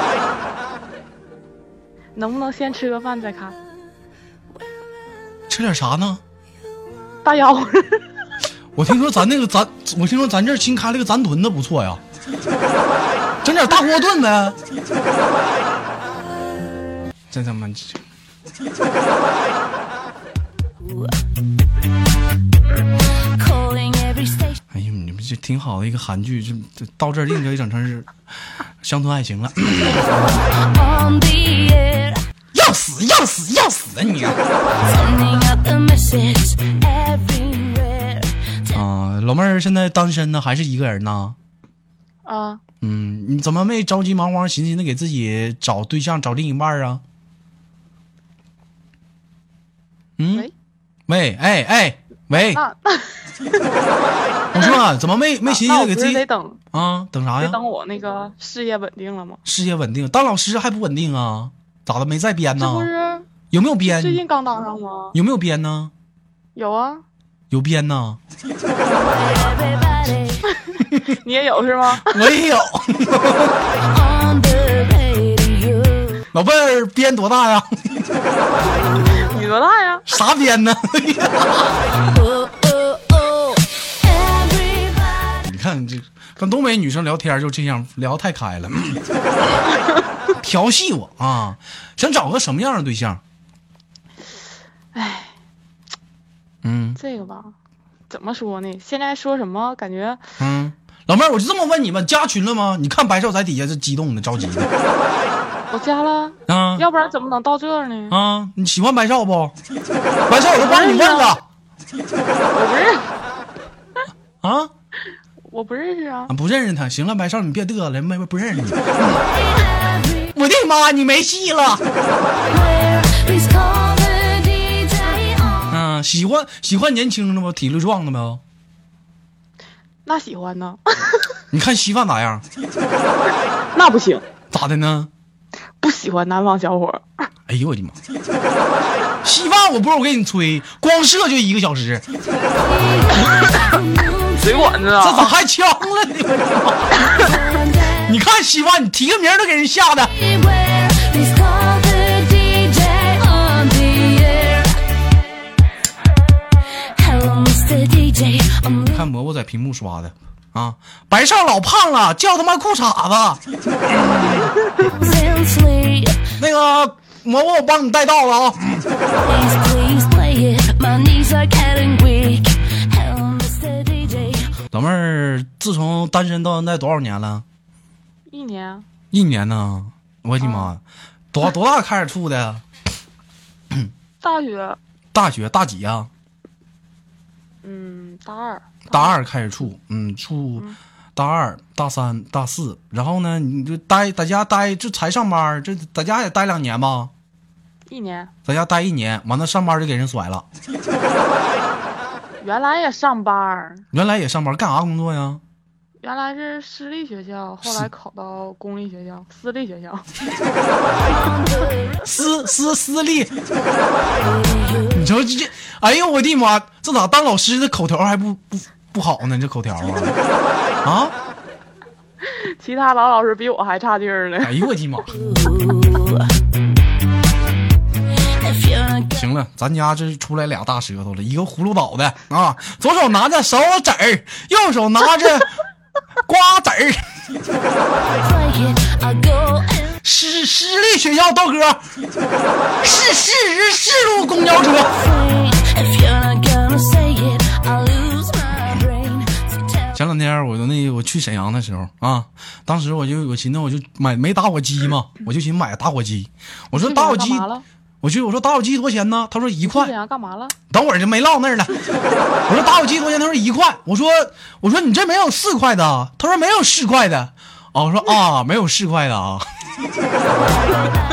能不能先吃个饭再看？吃点啥呢？大腰，我听说咱那个咱，我听说咱这儿新开了个咱屯子不错呀，整点大锅炖呗。真他妈， Calling every station. 哎呦，你们这挺好的一个韩剧，这这到这儿另一个一整成是乡村爱情了， on the air, 要死要死要死啊你啊！ sending out the message everywhere. 啊，老妹儿现在单身呢，还是一个人呢？ 啊，嗯，你怎么没着急忙慌、寻思的给自己找对象、找另一半啊？嗯喂，喂，哎哎，喂，那那我说啊、怎么没没寻思那着我给不自是己得等啊？等啥得呀？等我那个事业稳定了吗？事业稳定，当老师还不稳定啊？咋的？没在编这呢不？是有没有编？最近刚当上吗？有没有编呢？有啊， 有编呢？ Everybody 你也有是吗？ 我也有。 on the radio. 老妹儿编多大呀？你多大呀？啥编呢？ Oh, oh, oh. Everybody. 你看这跟东北女生聊天就这样，聊太开了，调戏我啊！想找个什么样的对象？哎，嗯这个吧，怎么说呢？现在说什么感觉嗯，老妹儿，我就这么问你吧，加群了吗？你看白少在底下这激动的、着急的我加了，啊要不然怎么能到这儿呢？啊！你喜欢白少不？白少我都帮你问了我不认，啊！我不认识啊啊，。不认识他。行了，白少你别嘚了，妹妹不认识你。我的妈，你没戏了。 Please call the DJ on. 嗯，喜欢喜欢年轻的不？体力壮的呗。那喜欢呢？ 你看稀饭咋样？那不行，咋的呢？不喜欢南方小伙儿。哎呦我的妈！稀饭我不是我给你吹，光射就一个小时，水管子这啊，咋还呛了呢？我的妈！ 你看稀饭，你提个名儿都给人吓的。 Beware. Please call the DJ on the air. Hello, Mr. DJ. I'm 你看蘑菇在屏幕刷的啊，白少老胖了，叫他妈裤衩子。 losing sleep. 那个蘑菇，我帮你带到了啊。 Please, please play it. My knees are getting weak. Hello, Mr. DJ. 老妹儿，自从单身到现在多少年了？一年一年呢？我的妈！多多大开始处的？大学，大学大几啊？嗯，大二，大二开始处，嗯，处大二、大三、大四，然后呢，你就待在家待，这才上班儿，这在家也待两年吧，一年。在家待一年，完了上班就给人甩了。原来也上班儿，原来也上班，干啥工作呀？原来是私立学校，后来考到公立学校、私立学校。 私私私立。你瞅这这，哎呦我的妈，这咋当老师的口条还不不不好呢？这口条啊啊！其他老老师比我还差劲儿呢。哎呦我的妈！ If you're a girl, 行了，咱家这出来俩大舌头了，一个葫芦岛的啊，左手拿着勺子儿，右手拿着瓜子儿， play it. I'll go and 私私立学校道哥，是是是是路公交车。 sing. If you're not gonna say it, I'll lose my brain. So tell 前两天我就那我去沈阳的时候啊，当时我就我寻思我就买没打火机嘛，我就寻思买打火机，我说打火机干嘛了？我去我说打火机多少钱呢？他说一块沈。阳干嘛了？等会儿就没唠那儿了。我说打火机多少钱？他说一块。我说我说你这没有四块的啊？他说没有四块的。啊，我说啊，没有四块的啊。